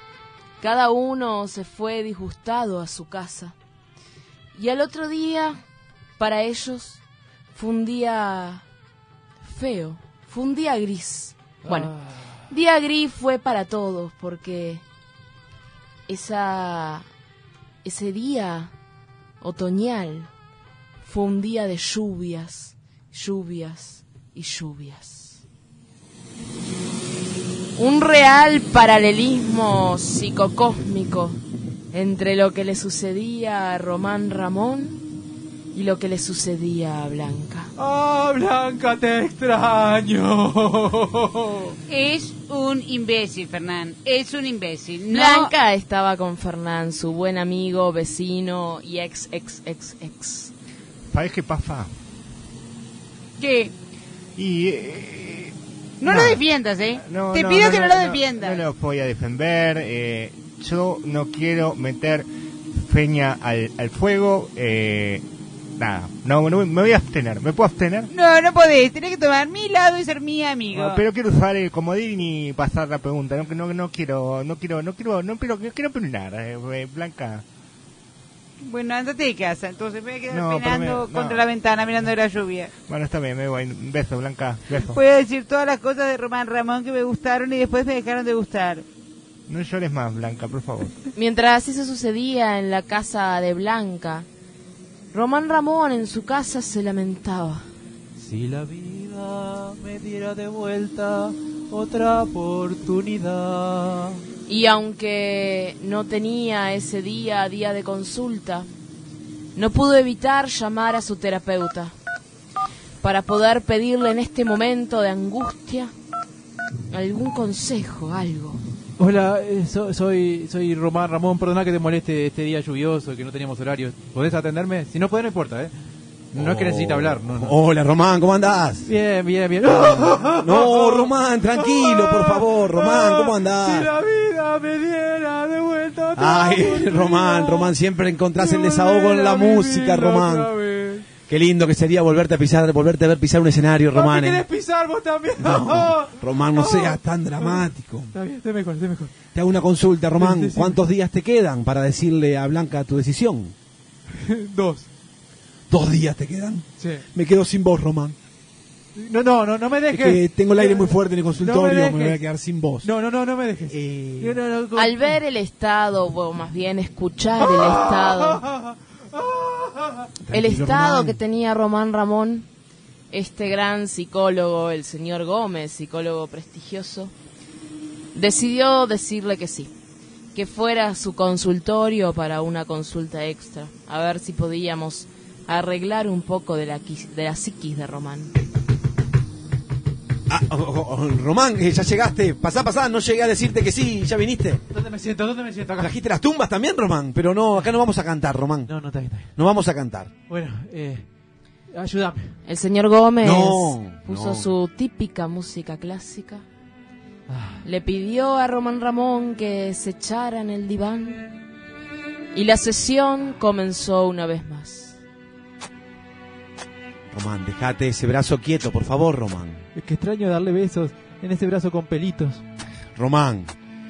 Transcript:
Cada uno se fue disgustado a su casa. Y al otro día, para ellos, fue un día feo, fue un día gris. Bueno, día gris fue para todos porque esa ese día otoñal fue un día de lluvias, lluvias y lluvias. Un real paralelismo psicocósmico entre lo que le sucedía a Román Ramón y lo que le sucedía a Blanca. Ah, ¡Oh, Blanca, te extraño! Es un imbécil, Fernán. Es un imbécil. No, Blanca estaba con Fernán, su buen amigo, vecino y ex, ex, ex, ex. ¿Sabes qué pasa? que Y. eh, no, lo nada. defiendas, ¿eh? No, te pido que no, lo No, defiendas. lo voy a defender. eh, yo no quiero meter feña al, al fuego. eh, nada, no, no me voy a abstener. ¿Me puedo abstener? No, no podés. Tenés que tomar mi lado y ser mi amigo. No, Ah, pero quiero usar el comodín y pasar la pregunta. No, no, no quiero, no quiero, no quiero, no quiero, no quiero opinar, eh, eh, Blanca. Bueno, andate de casa. Entonces me voy a quedar No, pero penando me- no. contra la ventana, mirando la lluvia. Bueno, está bien, me voy. Un beso, Blanca. Beso. Voy a decir todas las cosas de Román Ramón que me gustaron y después me dejaron de gustar. No llores más, Blanca, por favor. Mientras eso sucedía en la casa de Blanca, Román Ramón en su casa se lamentaba. Si la vida me diera de vuelta otra oportunidad. Y aunque no tenía ese día a día de consulta, no pudo evitar llamar a su terapeuta para poder pedirle en este momento de angustia algún consejo, algo. Hola, eh, so- soy, soy Román Ramón. Perdona que te moleste este día lluvioso, que no teníamos horarios. ¿Podés atenderme? Si no podés, no importa, ¿eh? No es que necesita Oh. hablar, no, no. Hola, Román, ¿cómo andás? Bien, bien, bien. No, Román, tranquilo, por favor, Román, ¿cómo andás? Si la vida me diera de vuelta otra Ay, oportunidad, Román, Román, siempre encontrás el desahogo en la volver a música, vivirla otra Román. vez. Qué lindo que sería volverte a pisar, volverte a ver pisar un escenario, Román. ¿Me eh. querés pisar vos también? No, Román, no Oh. seas tan dramático. Está bien, estoy mejor, estoy mejor. Te hago una consulta, Sí, sí, sí. Román. ¿Cuántos días te quedan para decirle a Blanca tu decisión? Dos. Dos días te quedan. Sí. Me quedo sin voz, Román. No, no, no, no me Es dejes. que tengo el aire muy fuerte en el No me consultorio, dejes. me voy a quedar sin voz. No, no, no, no me dejes. Eh, No, no, no, con- Al ver el estado, o más bien escuchar el estado el Tranquilo, estado Román. que tenía Román Ramón, este gran psicólogo, el señor Gómez, psicólogo prestigioso, decidió decirle que sí, que fuera a su consultorio para una consulta extra, a ver si podíamos arreglar un poco de la, quis- de la psiquis de Román. Ah, oh, oh, oh, Román, eh, ya llegaste. Pasá, pasá, no llegué a decirte que sí, ya viniste. ¿Dónde me siento? ¿Dónde me siento? Acá. Trajiste las tumbas también, Román, pero no, acá no vamos a cantar, Román. No, no, está bien, está bien. No vamos a cantar. Bueno, eh, ayúdame. El señor Gómez No, puso no. su típica música clásica. Ah. Le pidió a Román Ramón que se echara en el diván. Y la sesión comenzó una vez más. Román, dejate ese brazo quieto, por favor, Román. Es que extraño darle besos en ese brazo con pelitos. Román,